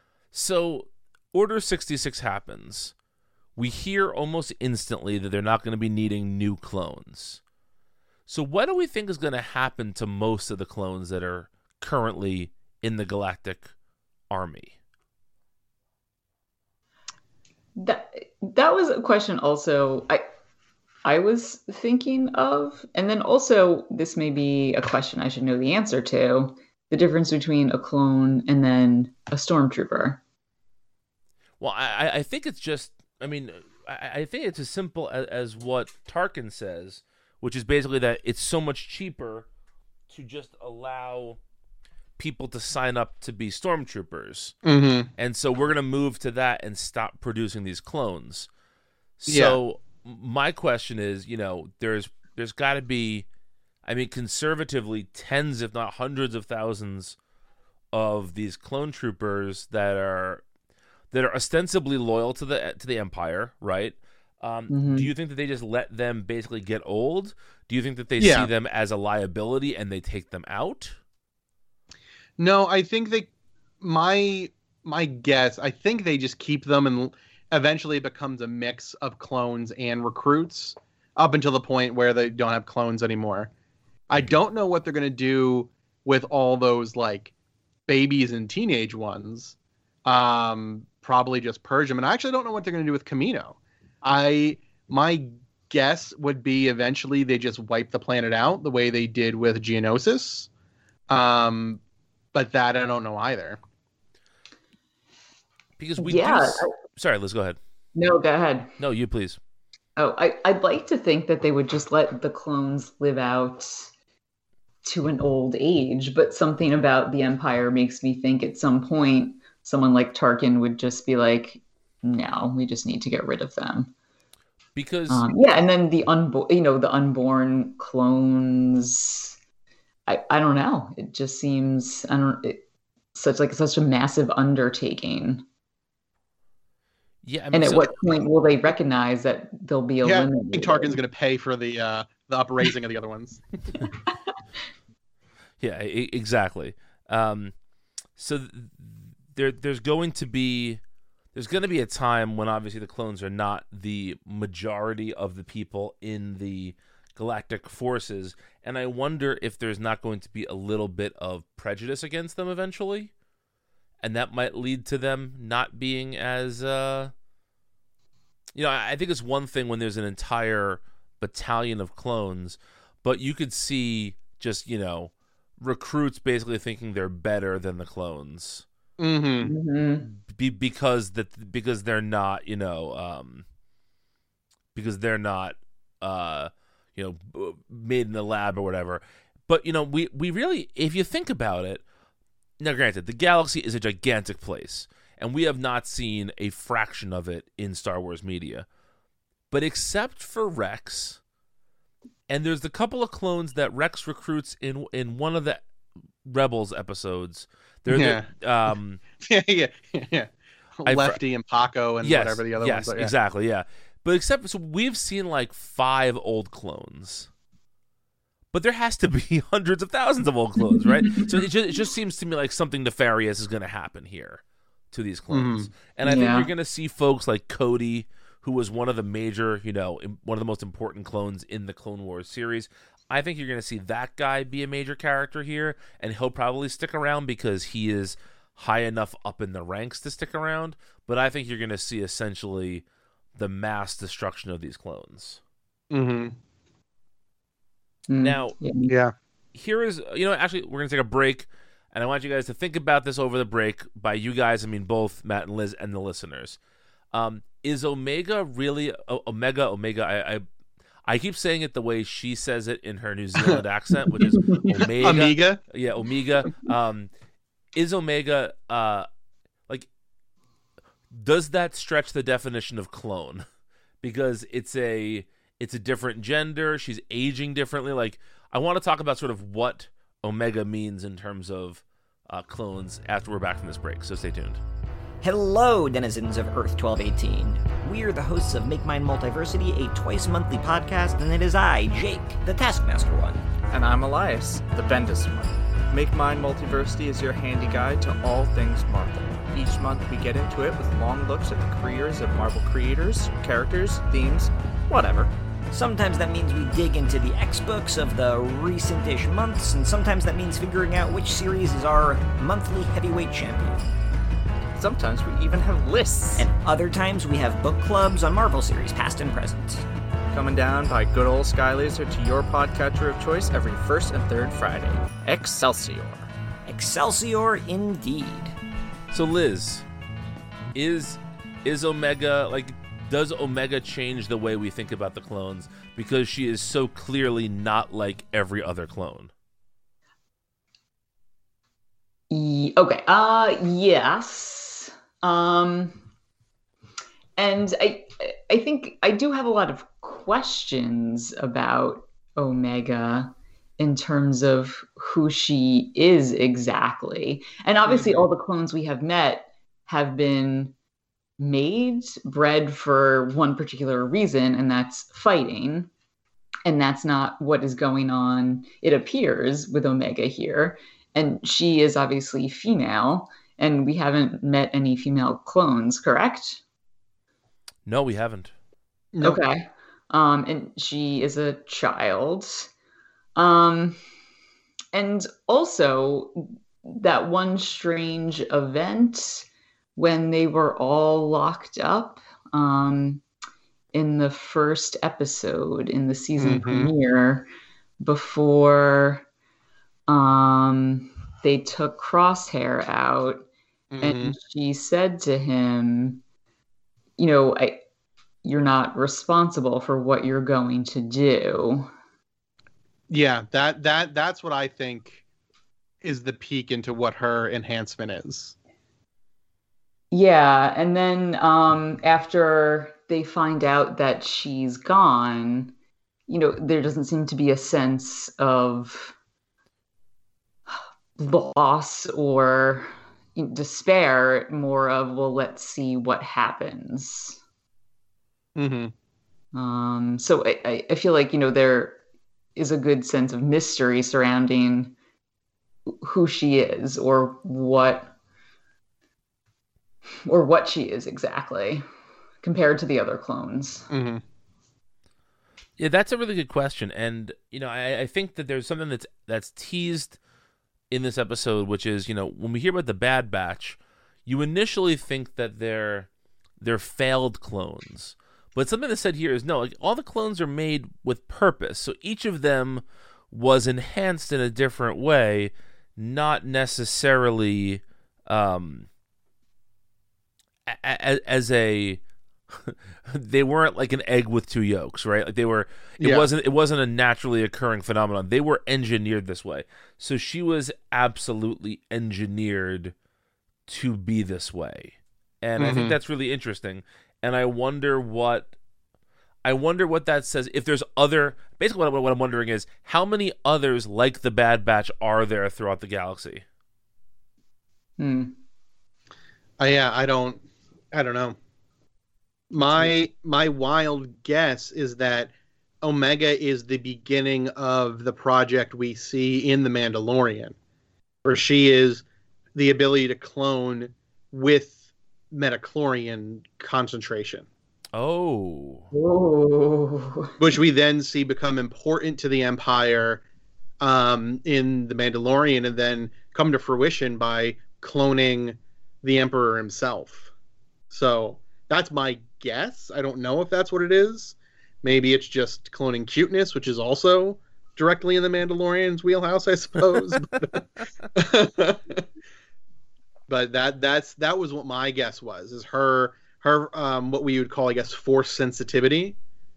So, Order 66 happens. We hear almost instantly that they're not going to be needing new clones. So, what do we think is going to happen to most of the clones that are currently in the Galactic Army? that that was a question also I I was thinking of, and then also this may be a question I should know the answer to: the difference between a clone and then a stormtrooper. Well, I, I- I think it's just. I mean, I, I think it's as simple as, as what Tarkin says, which is basically that it's so much cheaper to just allow people to sign up to be stormtroopers, Mm-hmm. and so we're gonna move to that and stop producing these clones. So m my question is, you know, there's there's got to be, I mean, conservatively, tens if not hundreds of thousands of these clone troopers that are that are ostensibly loyal to the to the empire, right? Um, Mhm. Do you think that they just let them basically get old? Do you think that they Yeah. see them as a liability and they take them out? No, I think they my my guess, I think they just keep them and eventually it becomes a mix of clones and recruits up until the point where they don't have clones anymore. I don't know what they're going to do with all those like babies and teenage ones. Um probably just purge them and I actually don't know what they're going to do with Kamino. I my guess would be eventually they just wipe the planet out the way they did with Geonosis. Um but that I don't know either. Because we yeah. do. Sorry, Liz, go ahead. No, go ahead. No, you please. Oh, I, I'd like to think that they would just let the clones live out to an old age, but something about the Empire makes me think at some point someone like Tarkin would just be like, no, we just need to get rid of them. Because Um, yeah, and then the unborn, you know, the unborn clones. I, I don't know. It just seems I don't it, such like such a massive undertaking. Yeah, I mean, And at so- what point will they recognize that they'll be a limit? Yeah, I think Tarkin's going to pay for the uh, the upraising of the other ones. Yeah, e- exactly. Um, so th- there, there's going to be, there's going to be a time when obviously the clones are not the majority of the people in the galactic forces, and I wonder if there's not going to be a little bit of prejudice against them eventually, and that might lead to them not being as, uh, you know, I I think it's one thing when there's an entire battalion of clones, but you could see just you know recruits basically thinking they're better than the clones Mm-hmm. Mhm. be, because that because they're not you know um because they're not uh you know made in the lab or whatever. But you know, we we really, if you think about it, now granted, the galaxy is a gigantic place, and we have not seen a fraction of it in Star Wars media. But except for Rex, and there's the couple of clones that Rex recruits in in one of the Rebels episodes. They're Yeah. the, um yeah, yeah, yeah. Lefty and Paco and yes, whatever the other yes, ones are. Yeah. exactly, yeah. But except so we've seen like five old clones. But there has to be hundreds of thousands of old clones, right? so it just, it just seems to me like something nefarious is going to happen here to these clones. And I think you're going to see folks like Cody, who was one of the major, you know, one of the most important clones in the Clone Wars series. I think you're going to see that guy be a major character here, and he'll probably stick around because he is high enough up in the ranks to stick around. But I think you're going to see essentially the mass destruction of these clones. hmm Mm. Now, Yeah. Yeah. here is you know actually we're gonna take a break and i want you guys to think about this over the break by you guys i mean both matt and liz and the listeners. Um, is omega really o- omega omega I, I i keep saying it the way she says it in her new zealand accent which is omega. Amiga. yeah omega. Um is omega uh like does that stretch the definition of clone? Because it's a it's a different gender. She's aging differently. Like i want to talk about sort of what omega means in terms of uh, clones after we're back from this break so stay tuned Hello, denizens of Earth 1218. We are the hosts of Make Mine Multiversity, a twice monthly podcast, and it is I, Jake, the Taskmaster one. And I'm Elias, the Bendis one. Make Mine Multiversity is your handy guide to all things Marvel. Each month we get into it with long looks at the careers of Marvel creators, characters, themes, whatever. Sometimes that means we dig into the X books of the recent ish months, and sometimes that means figuring out which series is our monthly heavyweight champion. Sometimes we even have lists. And other times we have book clubs on Marvel series, past and present. Coming down by good old Sky Laser to your podcatcher of choice every first and third Friday. Excelsior. Excelsior indeed. so liz is is omega like does omega change the way we think about the clones because she is so clearly not like every other clone okay. Uh yes. Um and I I think I do have a lot of questions about Omega in terms of who she is exactly. And obviously all the clones we have met have been made, bred for one particular reason, and that's fighting. And that's not what is going on, it appears, with Omega here. And she is obviously female and we haven't met any female clones correct? No we haven't. Nope. okay. Um and she is a child. Um and also that one strange event when they were all locked up um in the first episode in the season Mhm. premiere before um they took crosshair out Mhm. and she said to him you know i you're not responsible for what you're going to do Yeah, that that that's what I think is the peek into what her enhancement is. Yeah and then um after they find out that she's gone you know there doesn't seem to be a sense of loss or despair more of well let's see what happens. Hmm Um, so I- I feel like you know there is a good sense of mystery surrounding who she is or what or what she is exactly compared to the other clones. hmm Yeah, that's a really good question, and you know, I, I think that there's something that's that's teased in this episode, which is you know when we hear about the Bad Batch, you initially think that they're they're failed clones, but something that's said here is no, like all the clones are made with purpose, so each of them was enhanced in a different way, not necessarily um, a- a- as a they weren't like an egg with two yolks, right? Like they were it Yeah. wasn't it wasn't a naturally occurring phenomenon. They were engineered this way. So she was absolutely engineered to be this way. And I think Mhm. that's really interesting. And I wonder what I wonder what that says. If there's other, basically, what, what I'm wondering is how many others like the Bad Batch are there throughout the galaxy? Hmm. Uh, yeah, I don't I don't know. My my wild guess is that Omega is the beginning of the project we see in The Mandalorian, where she is the ability to clone with midi-chlorian concentration, Oh, Oh. which we then see become important to the Empire um, in The Mandalorian, and then come to fruition by cloning the Emperor himself. So that's my guess. I don't know if that's what it is. Maybe it's just cloning cuteness, which is also directly in the Mandalorian's wheelhouse, I suppose. but that that's that was what my guess was. Is her her um, what we would call, I guess, force sensitivity,